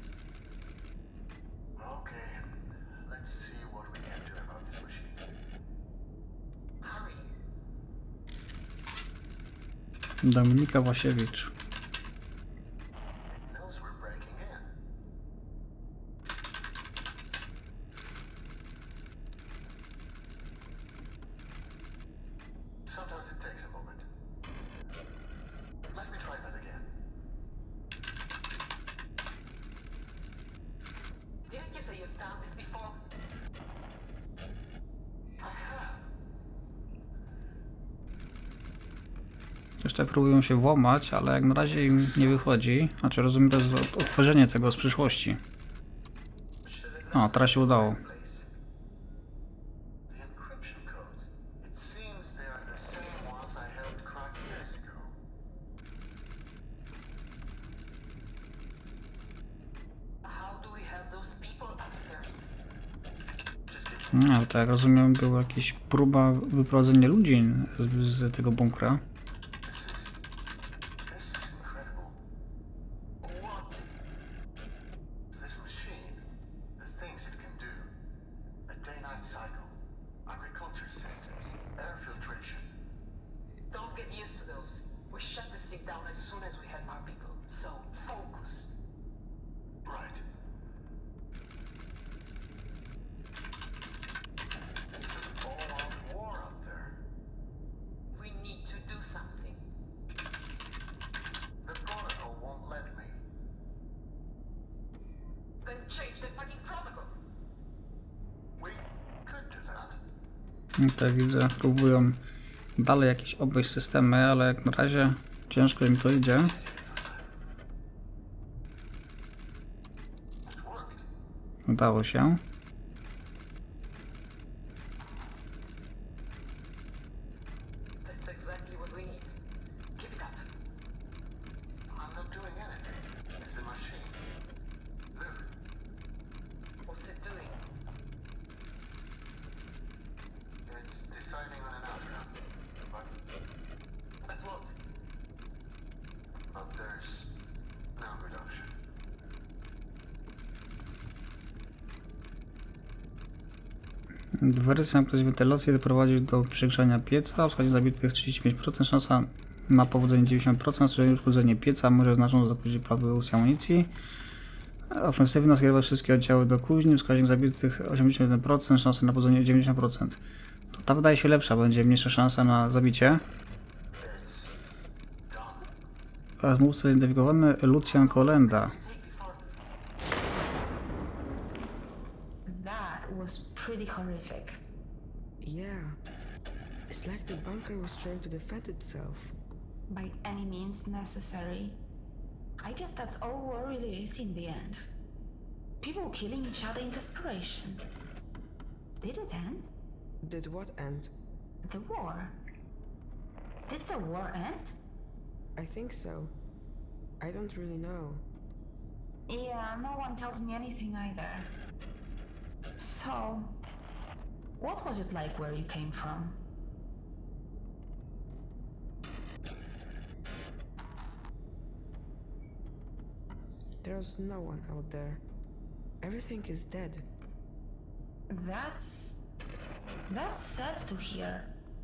Okay, let's see what we can do about this machine. Hurry. Dominika Wasiewicz. It knows we're breaking in. Sometimes it takes a moment. Let me try that again. Didn't you say you've done this before? I have. Jeszcze próbują się włamać, ale jak na razie im nie wychodzi. Znaczy rozumiem, to jest otworzenie tego z przyszłości. O, teraz się udało. No, to jak rozumiem, była jakaś próba wyprowadzenia ludzi z, z tego bunkra. This is incredible. What? This machine, the things it can do. A day-night cycle, agriculture systems, air filtration. Don't get used to those. We shut this thing down as soon as we have our people. So, focus. Right. It's all out war up there. We need to do something. The protocol won't let me. Then change the fucking protocol. We could do that. Tutaj widzę, próbują dalej jakieś obejść systemy, ale jak na razie ciężko im to idzie. Udało się. That's exactly what we need. Keep it up. I'm not doing anything. It's the machine. Look, What's it doing? it's deciding on an outcome. But, But what? but there's no good option. Wersja na wentylacji doprowadzi do przygrzania pieca, w składzie zabitych 35% szansa na powodzenie 90%, czyli uszkodzenie pieca może znacząco zakłócić produkcję amunicji. Ofensywna skierować wszystkie oddziały do kuźni, wskaźnik zabitych 81%, szansa na powodzenie 90%. To ta wydaje się lepsza, będzie mniejsza szansa na zabicie. Oraz mówca zidentyfikowany Lucian Kolenda. Pretty horrific. Yeah. It's like the bunker was trying to defend itself. By any means necessary. I guess that's all war really is in the end. People killing each other in desperation. Did it end? Did what end? The war? Did the war end? I think so. I don't really know. Yeah, no one tells me anything either. So, what was it like where you came from? There's no one out there. Everything is dead. That's. That's sad to hear.